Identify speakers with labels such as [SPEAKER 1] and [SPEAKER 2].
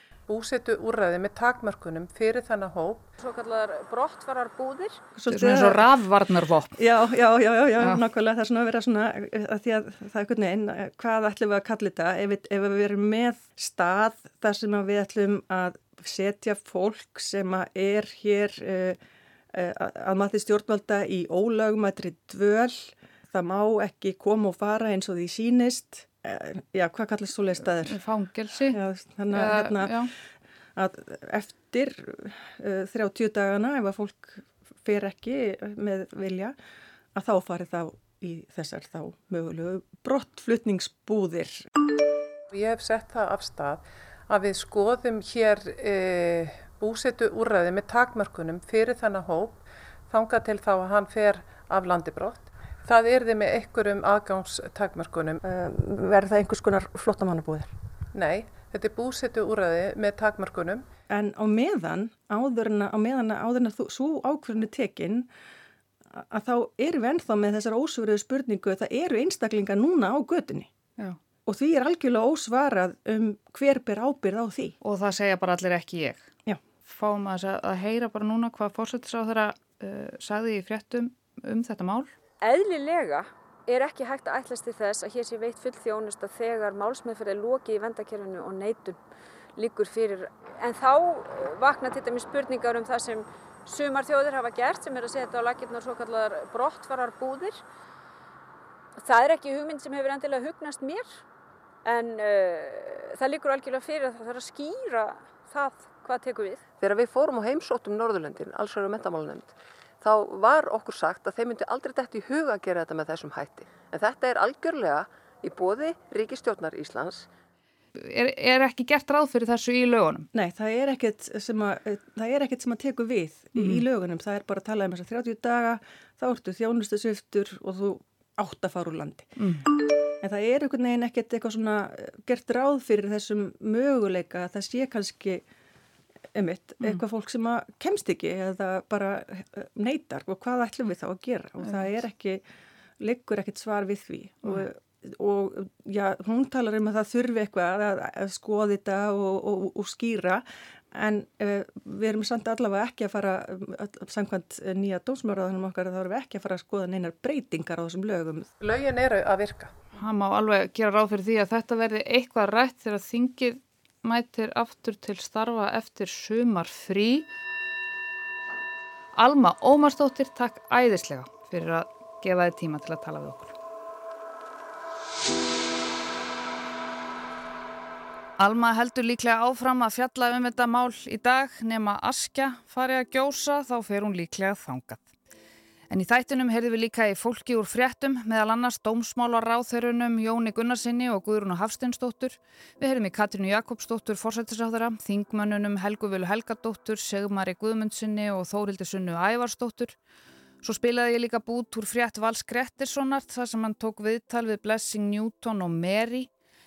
[SPEAKER 1] búsetu úrræði með takmörkunum fyrir þennan hóp.
[SPEAKER 2] Svo kallar brottvarar búðir.
[SPEAKER 3] Svona eins og rafvarnarvopp.
[SPEAKER 4] Já, já, já, já, já ja. nákvæmlega það er svona að vera svona, að því að það er einhvern veginn, hvað ætlum við að kalla þetta ef við, ef við erum með stað þar sem við ætlum að setja fólk sem er hér uh, uh, að mati stjórnvalda í ólögumættri dvöl, það má ekki koma og fara eins og því sínist já, hvað kallast þú leistaður?
[SPEAKER 3] Fangelsi.
[SPEAKER 4] Já, þannig að, hérna, að eftir uh, 30 dagana, ef að fólk fer ekki með vilja, að þá farið þá í þessar þá mögulegu brottflutningsbúðir.
[SPEAKER 1] Ég hef sett það af stað að við skoðum hér e, búsetu úrræði með takmörkunum fyrir þennan hóp þanga til þá að hann fer af landi brott Það er þið með einhverjum aðgangstakmörkunum.
[SPEAKER 4] Um, Verður það einhvers konar flottamannabúðir?
[SPEAKER 1] Nei, þetta er búsettu úræði með takmörkunum.
[SPEAKER 4] En á meðan, áðurna, á meðan áðurna þú, svo ákveðinu tekinn, að þá erum við ennþá með þessar ósverðu spurningu að það eru einstaklinga núna á gödunni. Já. Og því er algjörlega ósvarað um hver ber ábyrð á því.
[SPEAKER 3] Og það segja bara allir ekki ég.
[SPEAKER 4] Já.
[SPEAKER 3] Fáum að, að heyra bara núna hvað fórsettisráð þeirra uh, sagði í fréttum um þetta mál
[SPEAKER 2] eðlilega er ekki hægt að ætlast til þess að hér sé veitt full þjónusta þegar málsmeðferð er lokið í vendakerfinu og neitun líkur fyrir. En þá eh, vakna til dæmis spurningar um það sem sumar þjóðir hafa gert sem er að setja á lakirnar svo kallar brottfarar búðir. Það er ekki hugmynd sem hefur endilega hugnast mér en uh, það líkur algjörlega fyrir að það þarf að skýra það hvað tekur við.
[SPEAKER 5] Þegar við fórum á heimsóttum Norðurlöndin, alls verður metamálunemnd, þá var okkur sagt að þeim myndi aldrei dætt í huga að gera þetta með þessum hætti. En þetta er algjörlega í bóði Ríkistjórnar Íslands.
[SPEAKER 3] Er, er ekki gert ráð fyrir þessu í lögunum?
[SPEAKER 4] Nei, það er ekkert sem að, sem að teku við mm. í mhm. lögunum. Það er bara að tala um þess að 30 daga, þá ertu þjónustasviftur og þú átt að fara úr landi. Mm. En það er veginn ekkert eitthvað svona gert ráð fyrir þessum möguleika að það sé kannski einmitt, mm. eitthvað fólk sem að kemst ekki eða bara neytar og hvað ætlum við þá að gera og það er ekki, liggur ekkert svar við því mm. og, og já, hún talar um að það þurfi eitthvað að, að skoða þetta og, og, og skýra en uh, við erum samt allavega ekki að fara samkvæmt nýja dómsmjöraðunum okkar þá erum við ekki að fara að skoða neinar breytingar á þessum lögum.
[SPEAKER 1] Lögin eru að virka.
[SPEAKER 3] Það má alveg gera ráð fyrir því að þetta verði eitthvað rætt þegar þingið mætir aftur til starfa eftir sumar frí. Alma Ómarsdóttir, takk æðislega fyrir að gefa þið tíma til að tala við okkur. Alma heldur líklega áfram að fjalla um þetta mál í dag nema Askja fari að gjósa þá fer hún líklega þangað. En í þættunum heyrðum við líka í fólki úr fréttum meðal annars dómsmálar ráþörunum Jóni Gunnarsinni og Guðrún og Hafsteinsdóttur. Við heyrðum í Katrínu Jakobsdóttur, forsættisáðara, Þingmönnunum Helgu Vilu Helgadóttur, Segumari Guðmundsinni og Þórildi Sunnu Ævarsdóttur. Svo spilaði ég líka bút úr frétt Vals Grettirssonart þar sem hann tók viðtal við Blessing Newton og Mary.